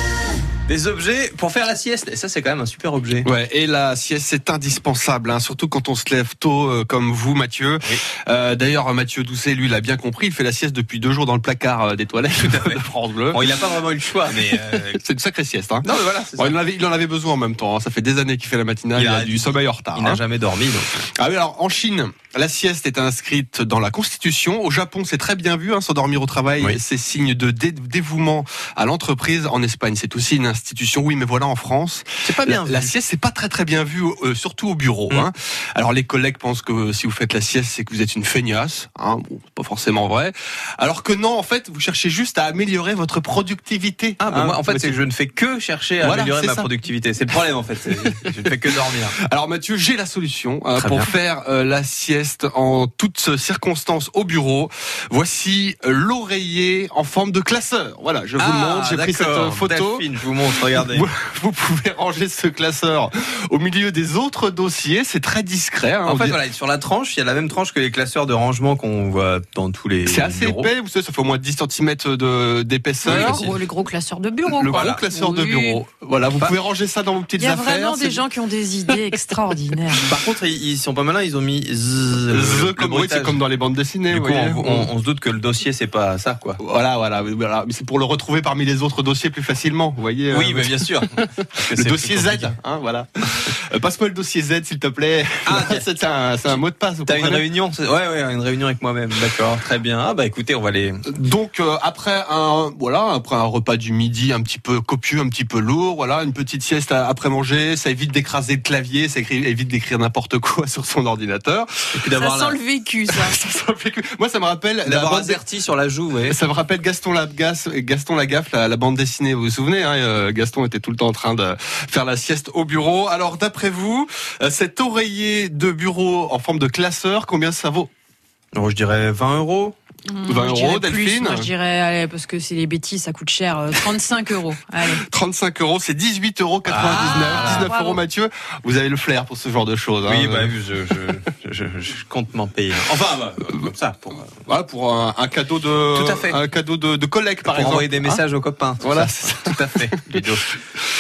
Des objets pour faire la sieste. Et ça, c'est quand même un super objet. Ouais, et la sieste c'est indispensable, hein, surtout quand on se lève tôt euh, comme vous, Mathieu. Oui. Euh, D'ailleurs, Mathieu Doucet, lui, l'a bien compris. Il fait la sieste depuis deux jours dans le placard euh, des toilettes de France Bleu. Bon, il n'a pas vraiment eu le choix, mais euh, C'est une sacrée sieste. Hein. non, mais voilà. c'est Bon, ça. il, en avait, il en avait besoin en même temps. hein. Ça fait des années qu'il fait la matinale. Il Il, a, a- du sommeil en retard. Il n'a hein. jamais dormi. Donc. Ah oui, alors en Chine, la sieste est inscrite dans la Constitution. Au Japon, c'est très bien vu, hein, s'endormir au travail, Oui. c'est signe de dé- dévouement à l'entreprise. En Espagne, c'est aussi une institution. Oui, mais voilà, en France, C'est pas la, bien. la sieste, c'est pas très très bien vu, euh, surtout au bureau. Mm. hein. Alors les collègues pensent que si vous faites la sieste, c'est que vous êtes une feignasse. Hein. Bon, c'est pas forcément vrai. Alors que non, en fait, vous cherchez juste à améliorer votre productivité. Ah, bah, hein. moi, en fait, Votre- c'est que je ne fais que chercher à Voilà, améliorer c'est ma ça. productivité. C'est le problème, en fait. c'est- Je ne fais que dormir. Alors Mathieu, j'ai la solution euh, Très pour bien. faire euh, la sieste en toutes circonstances au bureau. Voici euh, l'oreiller en forme de classeur. Voilà, je vous le Ah, montre, j'ai pris cette euh, d'accord. photo. Delphine, je vous montre, regardez. Vous, vous pouvez ranger ce classeur au milieu des autres dossiers, c'est très discret. hein, En on fait, dit- voilà, sur la tranche, il y a la même tranche que les classeurs de rangement qu'on voit dans tous les c'est assez bureaux. épais, vous savez, ça fait au moins 10 cm Oui, d'épaisseur. c'est- gros, les gros classeurs de bureau. le quoi. gros classeur de Oui. bureau. Voilà, vous Pas- pouvez ranger ça dans vos petites Il y a affaires. vraiment c'est- des gens qui ont des idées extraordinaires. Par contre, ils, ils sont pas malins, ils ont mis z- le- The le comme, oui, bruitage. c'est comme dans les bandes dessinées. Du vous coup, voyez. on, on- on se doute que le dossier, c'est pas ça, quoi. Voilà, voilà, voilà. Mais c'est pour le retrouver parmi les autres dossiers plus facilement, vous voyez. euh, Oui, mais bien sûr. Parce que c'est le plus dossier Z, compliqué. hein, voilà. Euh, Passe-moi le dossier Z, s'il te plaît. Ah, Voilà, c'est un, c'est un mot de passe. vous T'as une comprenez réunion c'est- Ouais, ouais, une réunion avec moi-même. D'accord, très bien. Ah bah écoutez, on va les. Donc euh, après un voilà après un repas du midi un petit peu copieux, un petit peu lourd, voilà une petite sieste à- après manger, ça évite d'écraser le clavier, ça écri- évite d'écrire n'importe quoi sur son ordinateur. Et puis Ça d'avoir sent la- le Bah, vécu, ça. Ça, ça fait que- Moi ça me rappelle la d'avoir bande- azerti sur la joue, vous voyez. Ça me rappelle Gaston Lagaffe, Gaston Lagaffe, la, la bande dessinée. Vous vous souvenez hein, euh, Gaston était tout le temps en train de faire la sieste au bureau. Alors d'après vous, euh, cet oreiller de bureau en forme de classeur, combien ça vaut Oh, Non, je dirais 20 euros. Mmh, 20 je dirais euros, plus, Delphine moi, je dirais, allez, parce que c'est les bêtises, ça coûte cher. euh, 35 euros. Allez. 35 euros, c'est 18 euros 99, Ah, 19 bravo. euros Mathieu. Vous avez le flair pour ce genre de choses. oui, hein. bah je, je, je, je compte m'en payer. Enfin, bah, comme ça, pour, euh, Voilà, pour un, un cadeau de, Tout à fait. un cadeau de, de collègue pour par exemple. Hein envoyer des messages aux copains. tout Voilà, ça. tout à fait. Ludo.